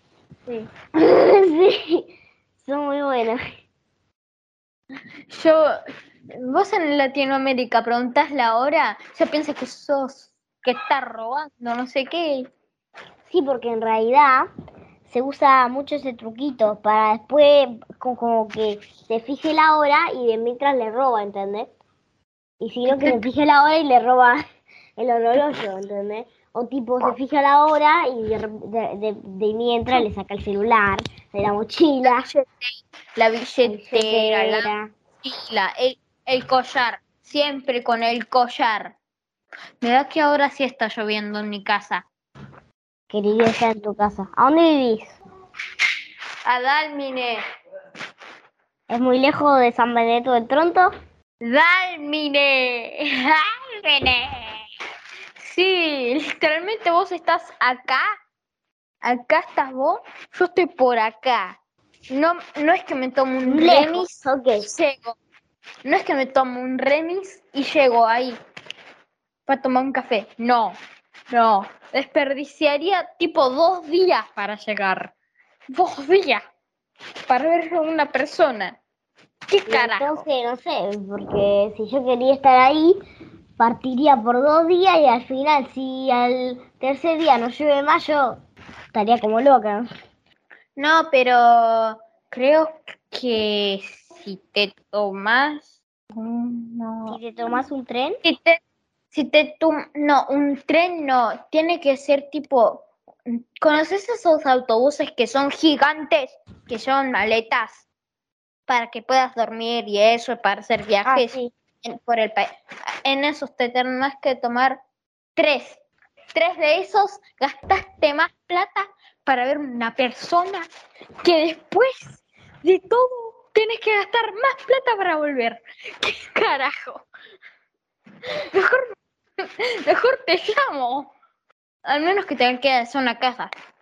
Sí. sí, son muy buenos. Yo, vos en Latinoamérica preguntás la hora, ya piensa que sos, que estás robando, no sé qué. Sí, porque en realidad se usa mucho ese truquito para después co- como que se fije la hora y de mientras le roba, ¿entendés? Y si no, que se fije la hora y le roba el orologio, ¿entendés? O tipo, se fija la hora y de, de- mientras le saca el celular de la mochila, La la billetera, la mochila, el, el collar, siempre con el collar. Me da que ahora sí está lloviendo en mi casa. Quería estar en tu casa. ¿A dónde vivís? A Dalmine, ¿Es muy lejos de San Benedetto del Tronto? Dalmine, Dalmine. Sí, literalmente vos estás acá, acá estás vos, yo estoy por acá. No, no es que me tomo un remis Lejos, ok. llego. No es que me tomo un remis y llego ahí para tomar un café. No, no. Desperdiciaría tipo dos días para llegar. Dos días para ver a una persona. ¿Qué carajo? Entonces, no sé, porque si yo quería estar ahí, partiría por dos días y al final, si al tercer día no llueve más, yo estaría como loca. No, pero creo que si te tomas no, Si te tomas un tren, si te, si te no, un tren no, tiene que ser tipo, ¿conoces esos autobuses que son gigantes, que son maletas para que puedas dormir y eso, para hacer ah, viajes sí. En, por el país? En esos te tenés que tomar tres. Tres de esos gastaste más plata para ver una persona que después de todo tienes que gastar más plata para volver. ¿Qué carajo? Mejor, mejor te llamo. Al menos que te quedes en una casa.